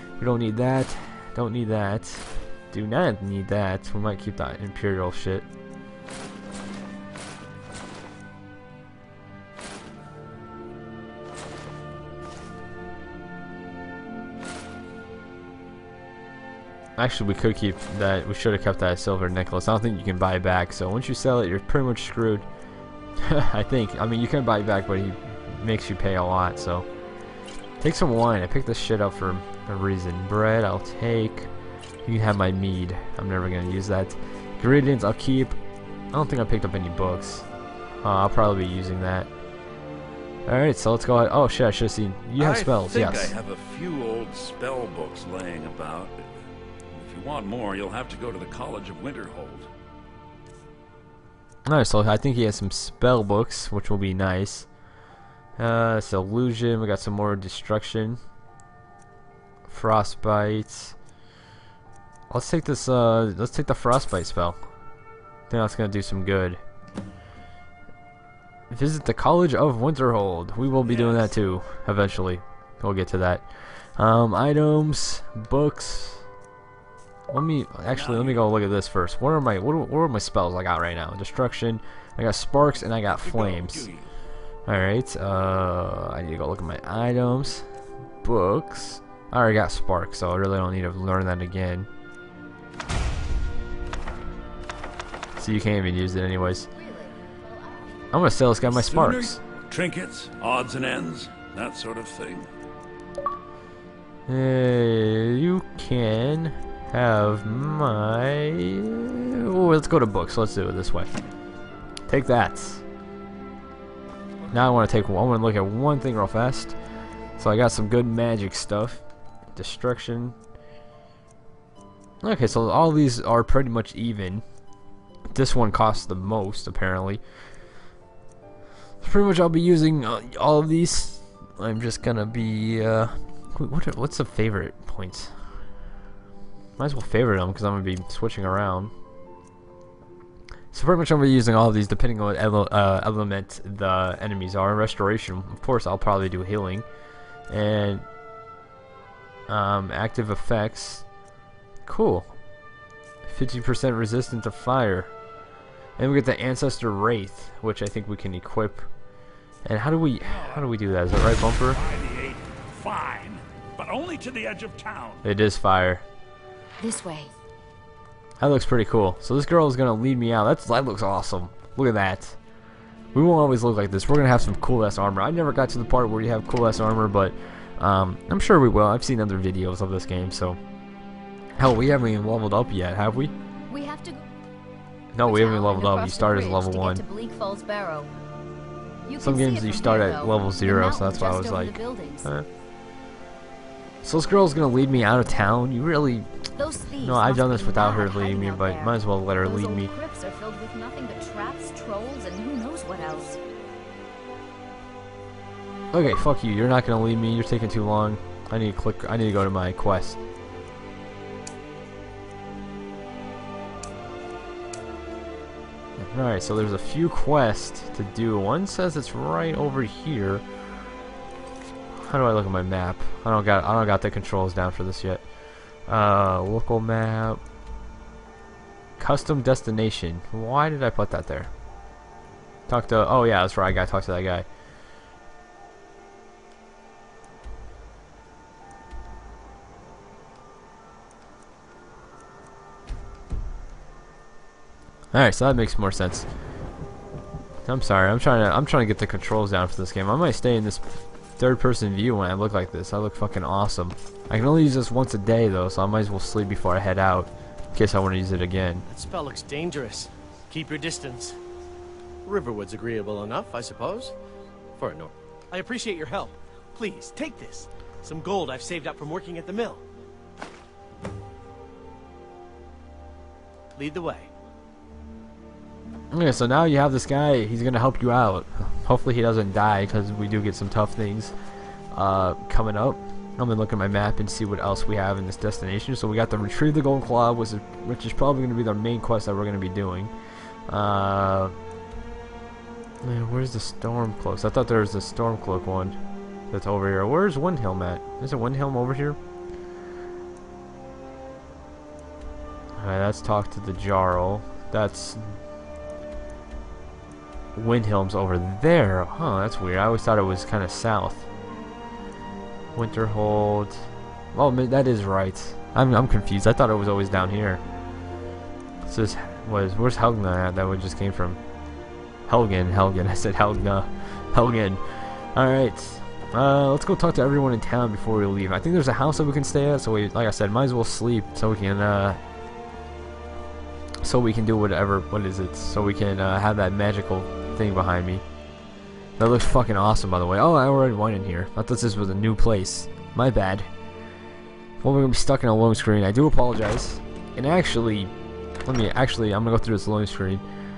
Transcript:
We don't need that. Don't need that. Do not need that. We might keep that imperial shit. Actually, we could keep that. We should have kept that silver necklace. I don't think you can buy back. So once you sell it, you're pretty much screwed. I think. I mean, you can buy back, but he makes you pay a lot. So take some wine. I picked this shit up for a reason. Bread, I'll take. You can have my mead. I'm never gonna use that. Ingredients, I'll keep. I don't think I picked up any books. Uh, I'll probably be using that. Alright, so let's go ahead. Oh shit, I should have seen. You have I spells, think yes. I have a few old spell books laying about. If you want more, you'll have to go to the College of Winterhold. Alright, so I think he has some spell books, which will be nice. Uh, it's illusion. We got some more destruction. Frostbite. Let's take this. Uh, let's take the frostbite spell. I think that's gonna do some good. Visit the College of Winterhold. We will be doing that too, eventually. We'll get to that. Um, items, books. Let me actually let me go look at this first. What are my what are, what are my spells I got right now? Destruction. I got sparks and I got flames. All right. Uh, I need to go look at my items, books. I already got sparks, so I really don't need to learn that again. So you can't even use it anyways. I'm gonna sell this guy my sparks. Trinkets, odds and ends, that sort of thing. Uh, you can have my. Oh, let's go to books. Let's do it this way. Take that. Now I want to take. I want to look at one thing real fast. So I got some good magic stuff. Destruction. Okay, so all these are pretty much even. This one costs the most, apparently. Pretty much, I'll be using uh, all of these. I'm just gonna be. Uh, what are, what's the favorite points? Might as well favorite them because I'm gonna be switching around. So pretty much I'm gonna be using all of these depending on what ele uh, element the enemies are. Restoration, of course, I'll probably do healing, and um, active effects. Cool. 50% resistant to fire. And we get the Ancestor Wraith, which I think we can equip. And how do we how do we do that? Is that right, Bumper? Fine, but only to the edge of town. It is fire. This way. That looks pretty cool. So this girl is gonna lead me out. That's that looks awesome. Look at that. We won't always look like this. We're gonna have some cool ass armor. I never got to the part where you have cool ass armor, but um, I'm sure we will. I've seen other videos of this game, so hell, we haven't even leveled up yet, have we? We have to. No, we haven't leveled up. You start as level one. Some games you start at level zero, so that's why I was like, huh? So this girl's gonna lead me out of town. You really No, I've done this without her leading me, but there. might as well let her Those lead me. crypts are filled with nothing but traps, trolls, and who knows what else. Okay, fuck you. You're not gonna lead me. You're taking too long. I need to click. I need to go to my quest. Alright, so there's a few quests to do. One says it's right over here. How do I look at my map? I don't got I don't got the controls down for this yet. Uh, local map. Custom destination. Why did I put that there? Talk to. Oh yeah, that's right. I gotta talk to that guy. Alright, so that makes more sense. I'm sorry, I'm trying to I'm trying to get the controls down for this game. I might stay in this third person view when I look like this. I look fucking awesome. I can only use this once a day though, so I might as well sleep before I head out. In case I want to use it again. That spell looks dangerous. Keep your distance. Riverwood's agreeable enough, I suppose. For a Nord. I appreciate your help. Please, take this. Some gold I've saved up from working at the mill. Lead the way. Okay, so now you have this guy. He's gonna help you out. Hopefully he doesn't die because we do get some tough things uh, coming up. I'm gonna look at my map and see what else we have in this destination. So we got to retrieve the golden claw, which is, which is probably gonna be the main quest that we're gonna be doing. Uh, man, where's the storm cloak? I thought there was a storm cloak one that's over here. Where's Windhelm at? Is it Windhelm over here? Alright, let's talk to the Jarl. That's Windhelm's over there. Huh, that's weird. I always thought it was kind of south. Winterhold. Oh, that is right. I'm, I'm confused. I thought it was always down here. So this was where's Helgna at? That one just came from. Helgen, Helgen. I said Helgna, Helgen. All right. Uh, let's go talk to everyone in town before we leave. I think there's a house that we can stay at. So we, like I said, might as well sleep so we can uh, so we can do whatever. What is it? So we can uh, have that magical thing behind me. That looks fucking awesome, by the way. Oh, I already went in here. I thought this was a new place. My bad. Well, we're gonna be stuck in a loan screen. I do apologize. And actually, let me actually, I'm gonna go through this loan screen,